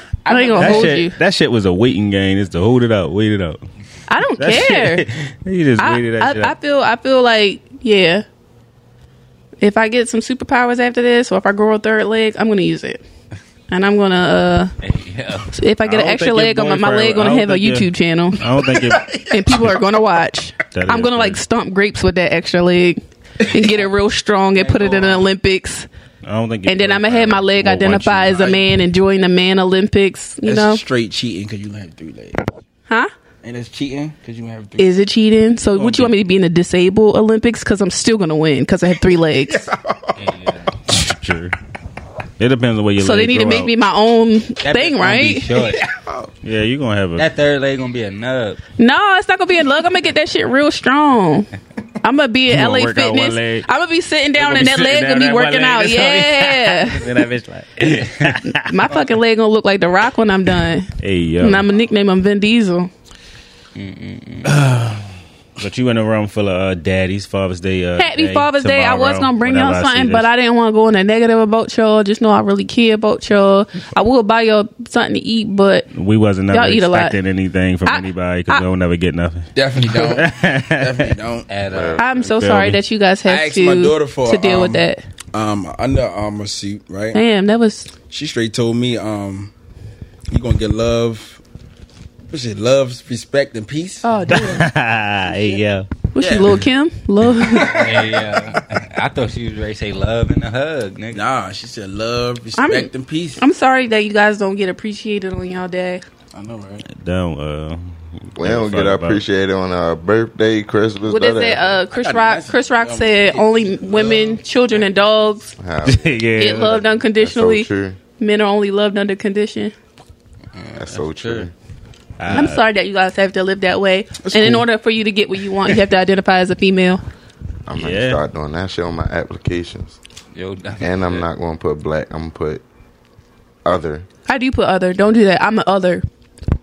I ain't gonna That hold shit you. that shit was a waiting game. It's to hold it out, wait it out. I don't That care. shit, you just I, waited that shit. I, I out. feel I feel like yeah. If I get some superpowers after this, or if I grow a third leg, I'm gonna use it. And I'm gonna uh Yeah. if I I don't get an extra think your leg on my, my boyfriend- leg, gonna I don't have a think your- YouTube channel. I, don't think it, and people are going to watch. That I'm is going to like crazy. stomp grapes with that extra leg and get it real strong and put it in the Olympics. I don't think. And then I'm going to have my leg identify as a man and join the man Olympics, you that's know? straight cheating because you don't have three legs. Huh? And that's cheating because you don't have three. Is it cheating? So would you want me to be in the disabled Olympics? Because I'm still going to win because I have three legs. Sure. It depends on where you. so they need to make me my own thing, right? Yeah, you're gonna have a. That third leg gonna be a nub. No, it's not gonna be a lug. I'm gonna get that shit real strong. I'm gonna be You at gonna LA work out one Fitness. leg. I'm gonna be sitting down gonna and be that sitting leg down gonna be that one working leg. out. That's how Yeah, Then that bitch like, my fucking leg gonna look like the Rock when I'm done. hey yo. And I'm gonna nickname him Vin Diesel. But you in a room full of uh, daddies, Father's Day. Uh, Happy Father's Day. I was tomorrow, gonna bring y'all whenever I see something, but this. I didn't want to go in a negative about y'all. Just know I really care about y'all. I will buy y'all something to eat, but we wasn't never Y'all eat a lot. expecting anything from I- anybody because I- we don't never get nothing. Definitely don't. Definitely don't. At uh, I'm so Feel sorry me. that you guys I have asked my to daughter for, to deal with um, that. Um, a Under Armour suit, right? Damn, that was She straight told me, um, you gonna get love. What's it? Love, respect, and peace. oh damn. hey yo. What's she, Yeah. Lil Kim? Lil. yeah, yeah. I thought she was ready to say love and a hug, nigga. Nah, she said love, Ah. respect, and peace. I'm sorry that you guys don't get appreciated on y'all day. I know, right? Don't. Uh, We don't fuck get about it. appreciated on our birthday, Christmas. What none is of it? Uh, Chris I got Rock. nothing. Chris Rock Um, said it's- only women, children, and dogs How- yeah. get loved That's so unconditionally. true. Men are only loved under condition. That's so true. I'm sorry that you guys have to live that way. And That's in cool. order for you to get what you want, you have to identify as a female. I'm gonna Yeah. start doing that shit on my applications, Yo, and I'm not gonna put black. I'm gonna put other. I do put other. Don't do that. I'm an other.